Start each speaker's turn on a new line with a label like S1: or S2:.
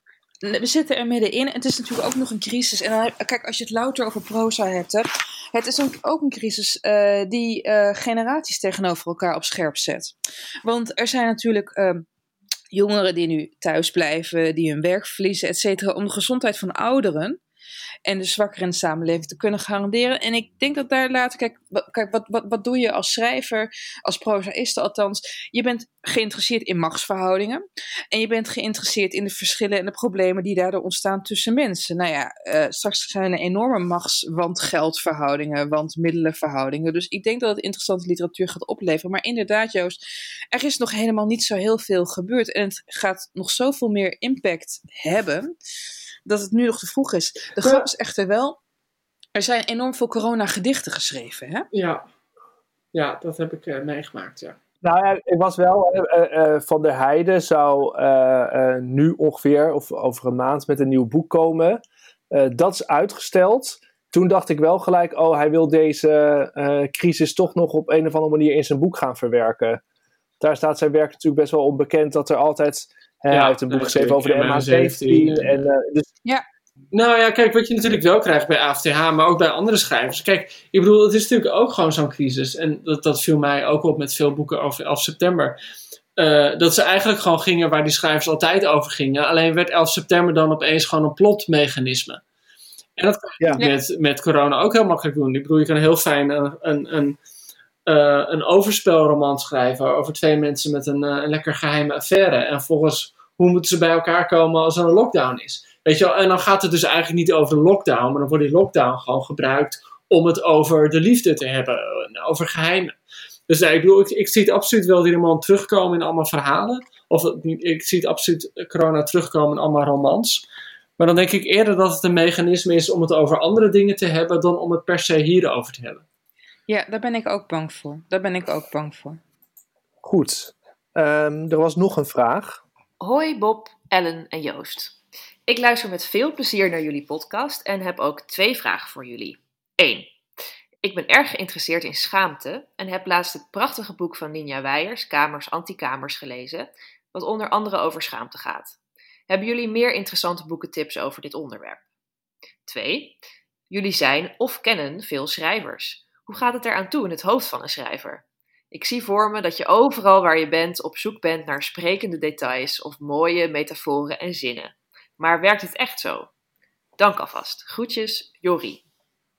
S1: We zitten er middenin. Het is natuurlijk ook nog een crisis. En kijk, als je het louter over proza hebt, hè, het is ook een crisis uh, die uh, generaties tegenover elkaar op scherp zet. Want er zijn natuurlijk uh, jongeren die nu thuis blijven, die hun werk verliezen, et cetera, om de gezondheid van ouderen en de zwakkeren in de samenleving te kunnen garanderen. En ik denk dat daar later, kijk, wat, kijk wat, wat, wat doe je als schrijver, als prozaïste althans? Je bent geïnteresseerd in machtsverhoudingen en je bent geïnteresseerd in de verschillen en de problemen die daardoor ontstaan tussen mensen. Nou ja, uh, straks zijn er enorme machts- want geldverhoudingen, want middelenverhoudingen. Dus ik denk dat het interessante literatuur gaat opleveren. Maar inderdaad, Joost, er is nog helemaal niet zo heel veel gebeurd en het gaat nog zoveel meer impact hebben dat het nu nog te vroeg is. De grap is echter wel, er zijn enorm veel corona-gedichten geschreven, hè?
S2: Ja, ja dat heb ik uh, meegemaakt, ja.
S3: Nou ja, ik was wel, uh, uh, Van der Heijden zou nu ongeveer, of over een maand, met een nieuw boek komen. dat is uitgesteld. Toen dacht ik wel gelijk, oh, hij wil deze crisis toch nog op een of andere manier in zijn boek gaan verwerken. Daar staat zijn werk natuurlijk best wel onbekend, dat er altijd hij ja, heeft een boek geschreven over de MH17. En, uh, dus...
S1: Ja.
S2: Nou ja, kijk, wat je natuurlijk wel krijgt bij AFTH, maar ook bij andere schrijvers. Kijk, ik bedoel, het is natuurlijk ook gewoon zo'n crisis. En dat, dat viel mij ook op met veel boeken over 11 september. Uh, dat ze eigenlijk gewoon gingen waar die schrijvers altijd over gingen. Alleen werd 11 september dan opeens gewoon een plotmechanisme. En dat kan je ja. met, met corona ook heel makkelijk doen. Ik bedoel, je kan heel fijn een, een, een, uh, een overspelroman schrijven over twee mensen met een, uh, een lekker geheime affaire. En volgens hoe moeten ze bij elkaar komen als er een lockdown is? Weet je wel? En dan gaat het dus eigenlijk niet over de lockdown, maar dan wordt die lockdown gewoon gebruikt om het over de liefde te hebben, over geheimen. Dus ja, ik bedoel, ik, ik zie het absoluut wel die roman terugkomen in allemaal verhalen. Of ik zie het absoluut corona terugkomen in allemaal romans. Maar dan denk ik eerder dat het een mechanisme is om het over andere dingen te hebben dan om het per se hierover te hebben.
S1: Ja, daar ben ik ook bang voor. Daar ben ik ook bang voor.
S3: Goed. Um, er was nog een vraag.
S4: Hoi Bob, Ellen en Joost. Ik luister met veel plezier naar jullie podcast en heb ook twee vragen voor jullie. 1. Ik ben erg geïnteresseerd in schaamte en heb laatst het prachtige boek van Ninja Weijers, Kamers Antikamers, gelezen, wat onder andere over schaamte gaat. Hebben jullie meer interessante boekentips over dit onderwerp? 2. Jullie zijn of kennen veel schrijvers. Hoe gaat het eraan toe in het hoofd van een schrijver? Ik zie voor me dat je overal waar je bent op zoek bent naar sprekende details of mooie metaforen en zinnen. Maar werkt het echt zo? Dank alvast. Groetjes, Jori.